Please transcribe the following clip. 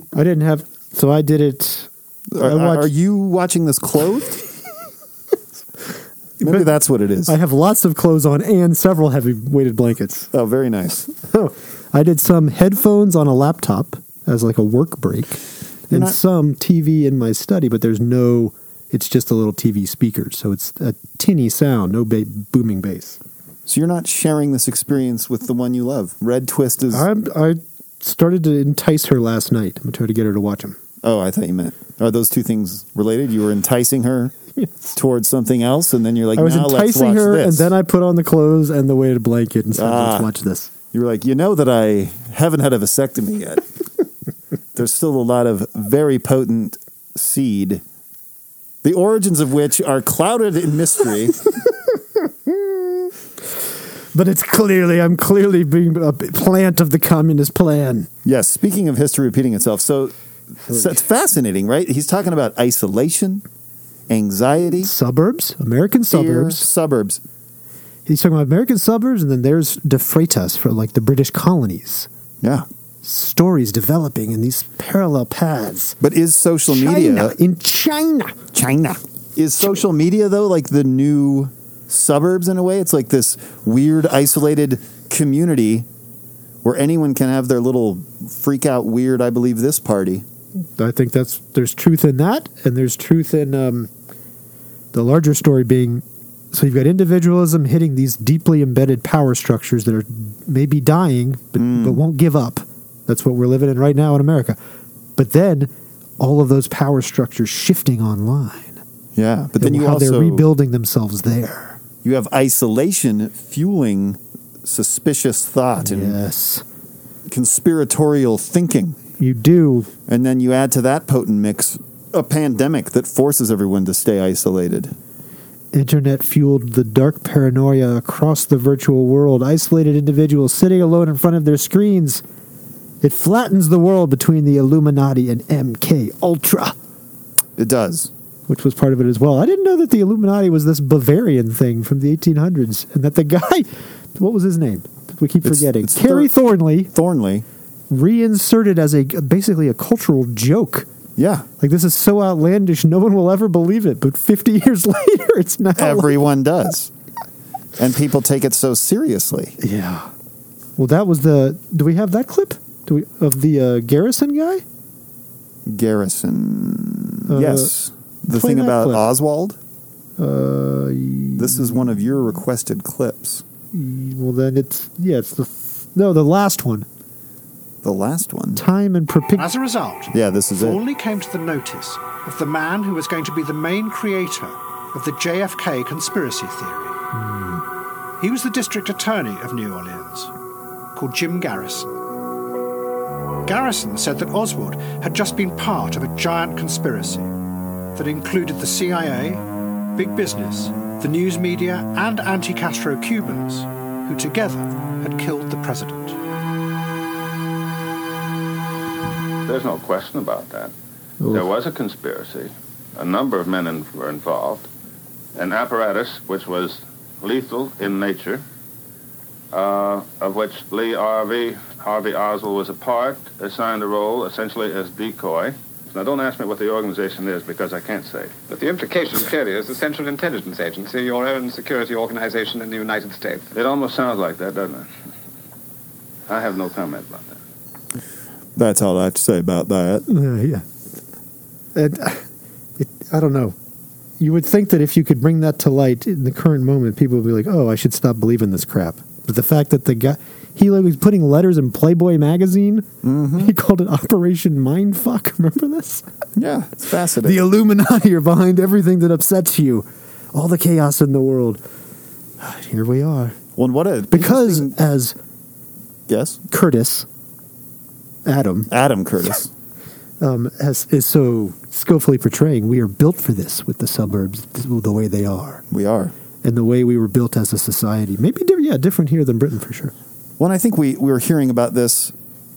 I didn't have so I did it I are, watch- are you watching this clothed? Maybe But- that's what it is. I have lots of clothes on and several heavy weighted blankets. oh, very nice. Oh, I did some headphones on a laptop as like a work break, You're and not- some TV in my study. But there's no. It's just a little TV speaker, so it's a tinny sound, no ba- booming bass. So you're not sharing this experience with the one you love. Red Twist is. I I started to entice her last night. I'm gonna try to get her to watch him. Oh, I thought you meant. Are those two things related? You were enticing her towards something else, and then you're like, I was now let's enticing watch her, this. and then I put on the clothes and the weighted blanket and said, Ah. "Let's watch this." you were like, you know that I haven't had a vasectomy yet. There's still a lot of very potent seed, the origins of which are clouded in mystery. But it's clearly I'm clearly being a plant of the communist plan. Yes. Speaking of history repeating itself, so, so it's fascinating, right? He's talking about isolation, anxiety, Suburbs, American fear, suburbs. suburbs. He's talking about American suburbs, and then there's De Freitas for like the British colonies. Yeah. Stories developing in these parallel paths. But is social media China, in China. China is social media though like the new suburbs in a way? It's like this weird isolated community where anyone can have their little freak out weird I believe this party. I think that's there's truth in that, and there's truth in um, The larger story being so you've got individualism hitting these deeply embedded power structures that are maybe dying but, Hmm. but won't give up. That's what we're living in right now in America. But then all of those power structures shifting online. Yeah, but then and you how also they're rebuilding themselves there. you have isolation fueling suspicious thought and Yes. conspiratorial thinking, You do and then you add to that potent mix a pandemic that forces everyone to stay isolated. Internet fueled the dark paranoia across the virtual world, isolated individuals sitting alone in front of their screens. It flattens the world between the Illuminati and MK Ultra, It does. which was part of it as well. I didn't know that the Illuminati was this Bavarian thing from the 1800s and that the guy, what was his name? We keep It's- forgetting. it's Carrie Thor- Thornley Thornley. reinserted as a basically a cultural joke. Yeah. Like this is so outlandish, no one will ever believe it. But 50 years later, it's now like- Everyone does. And people take it so seriously. Yeah. Well, that was the. Do we have that clip? Do we of the uh, Garrison guy? Garrison. Uh, yes. The play thing that about clip. Oswald, Uh, y- this is one of your requested clips. y- well, then it's yeah, it's the no, the last one. The last one. Time and perpic. As a result, Yeah, this is it. Thornley came to the notice of the man who was going to be the main creator of the JFK conspiracy theory. Hmm. He was the district attorney of New Orleans, called Jim Garrison. Garrison said that Oswald had just been part of a giant conspiracy that included the CIA, big business, the news media, and anti Castro Cubans, who together had killed the president. There's no question about that. There was a conspiracy. A number of men in, were involved. An apparatus which was lethal in nature, uh, of which Lee Harvey, Harvey Oswald was a part, assigned a role essentially as decoy. Now, don't ask me what the organization is because I can't say. But the implication clearly is the Central Intelligence Agency, your own security organization in the United States. It almost sounds like that, doesn't it? I have no comment about that. That's all I have to say about that. Uh, yeah. And, uh, it, I don't know. You would think that if you could bring that to light in the current moment, people would be like, "Oh, I should stop believing this crap." But the fact that the guy he like was putting letters in Playboy magazine, he called it Operation Mindfuck. Remember this? Yeah, it's fascinating. The Illuminati are behind everything that upsets you, all the chaos in the world. Here we are. well, and what a Because interesting- as yes, Curtis, Adam, Adam Curtis. um, has, is so skillfully portraying, we are built for this with the suburbs the way they are we are. and the way we were built as a society. Maybe, di- yeah, different here than Britain for sure. Well, and I think we, we were hearing about this.